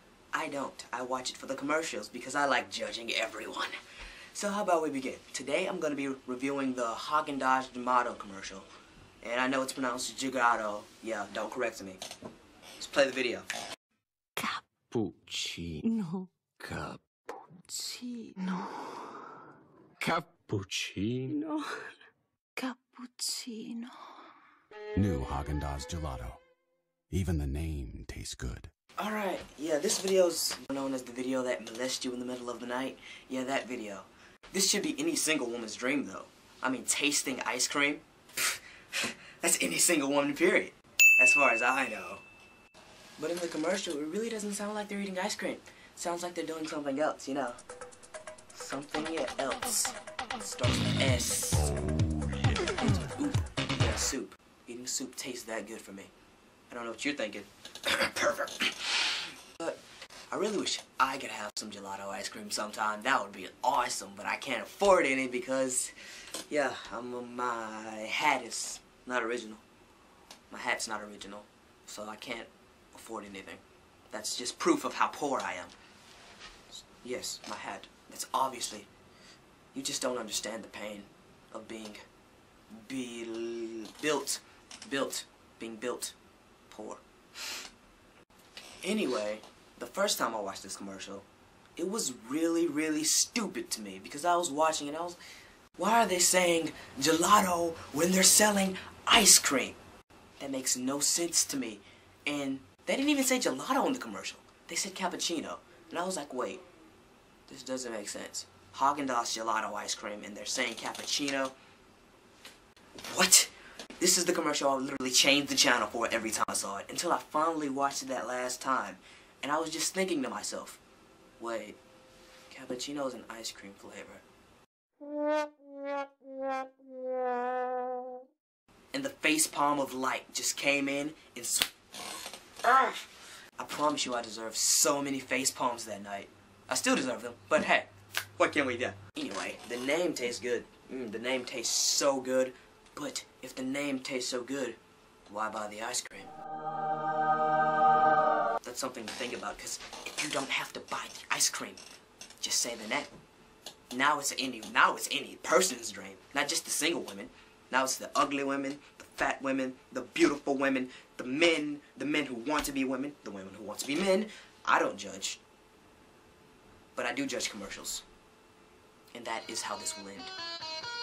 I don't. I watch it for the commercials because I like judging everyone. So how about we begin? Today I'm going to be reviewing the Haagen-Dazs Gelato commercial. And I know it's pronounced Gelato. Yeah, don't correct me. Let's play the video. Cappuccino. Cappuccino. Cappuccino. No. Cappuccino. New Haagen-Dazs Gelato. Even the name tastes good. Alright, yeah, this video's known as the video that molests you in the middle of the night. Yeah, that video. This should be any single woman's dream, though. I mean, tasting ice cream? That's any single woman, period. As far as I know. But in the commercial, it really doesn't sound like they're eating ice cream. It sounds like they're doing something else, you know. Something else. Starts with S. Oh. Soup tastes that good for me. I don't know what you're thinking. Perfect. But I really wish I could have some gelato ice cream sometime. That would be awesome, but I can't afford any because, yeah, I'm, my hat is not original. My hat's not original, so I can't afford anything. That's just proof of how poor I am. Yes, my hat. That's obviously. You just don't understand the pain of being be built, built, being built poor. Anyway, the first time I watched this commercial, it was really, really stupid to me because I was watching and I was, why are they saying gelato when they're selling ice cream? That makes no sense to me. And they didn't even say gelato in the commercial. They said cappuccino. And I was like, wait, this doesn't make sense. Haagen-Dazs gelato ice cream and they're saying cappuccino. This is the commercial I literally changed the channel for every time I saw it until I finally watched it that last time. And I was just thinking to myself, wait, cappuccino is an ice cream flavor. And the face palm of light just came in and I promise you I deserve so many face palms that night. I still deserve them, but hey, what can we do? Anyway, the name tastes good. Mm, the name tastes so good. But if the name tastes so good, why buy the ice cream? That's something to think about, because if you don't have to buy the ice cream, just say the name. Now it's any now it's any person's dream, not just the single women. Now it's the ugly women, the fat women, the beautiful women, the men, the men who want to be women, the women who want to be men. I don't judge. But I do judge commercials. And that is how this will end